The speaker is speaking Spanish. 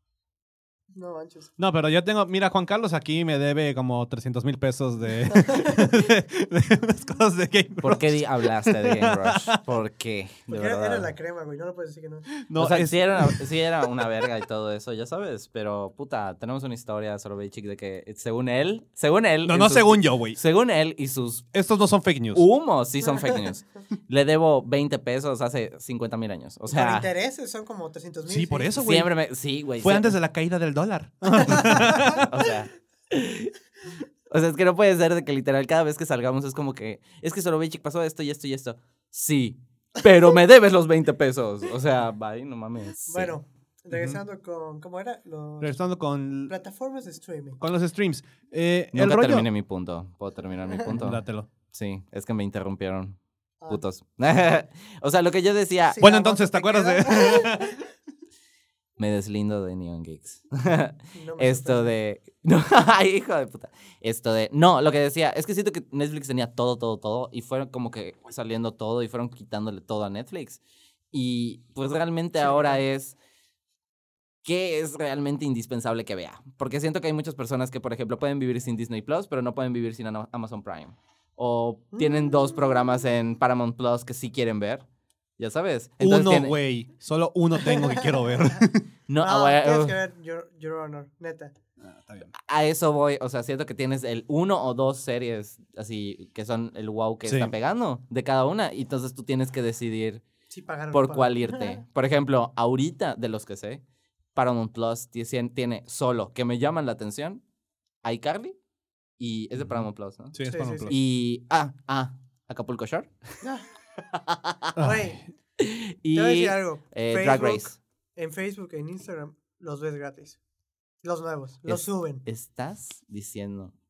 No manches. No, pero yo tengo, mira, Juan Carlos aquí me debe como 300 mil pesos de, de, de unas cosas de Game ¿Por qué Rush. di- hablaste de Game Rush? ¿Por qué? De Porque era, verdad. era la crema, güey, no lo puedes decir que no. No, o sea, es- sí, era una, sí era una verga y todo eso, ya sabes. Pero, puta, tenemos una historia sobre Big Chick de que, según él, según él. no, en no sus- Uh, según yo, güey. Según él y sus Estos no son fake news. humos, sí son fake news. Le debo 20 pesos hace 50 mil años. O Por sea, intereses son como 300 mil. sí, por eso, güey. siempre me. Sí, güey. Fue sí. antes de la caída del dólar. Ah. O sea. O sea, es que no puede ser de que literal cada vez que salgamos es como que. Es que Soloveitchik pasó esto y esto y esto. Sí. Pero me debes los 20 pesos. O sea, bye, no mames. sí. Bueno, regresando con, ¿cómo era? Los Regresando con, plataformas de streaming. con los streams. Eh, el Nunca rollo... terminé mi punto. ¿Puedo terminar mi punto? Dátelo. Sí, es que me interrumpieron. Ah, Putos. o sea, lo que yo decía, si Bueno, la voz entonces, no ¿te acuerdas de- queda, me deslindo de Neon Geeks. no me Esto sorprende. de. No, ay, hijo de puta. Esto de. No, lo que decía, es que siento que Netflix tenía todo, todo, todo. Y fueron como que fue saliendo todo y fueron quitándole todo a Netflix. Y pues realmente Sí, ahora es. ¿Qué es realmente indispensable que vea? Porque siento que hay muchas personas que, por ejemplo, pueden vivir sin Disney Plus, pero no pueden vivir sin Ana- Amazon Prime. O tienen dos programas en Paramount Plus que sí quieren ver. Ya sabes. Entonces uno, tiene- güey. Solo uno tengo que quiero ver. No, Ah, ahora- tienes uh. que ver Your, Your Honor, neta. a eso voy, o sea, siento que tienes el uno o dos series así que son el wow que Sí. está pegando de cada una, y entonces tú tienes que decidir Sí pagaron. por pa- cuál irte. Por ejemplo, ahorita de los que sé, Paramount Plus tiene, tiene solo que me llaman la atención, iCarly y es de Ujú. Paramount Plus, ¿no? Sí, es Sí, para sí, un sí. plus. Y ah, ah, Acapulco Shore Ah, Ah. Güey, y te voy a decir algo. eh, Drag Facebook. Race. En Facebook, en Instagram, los ves gratis. Los nuevos, los Es- suben. Estás diciendo.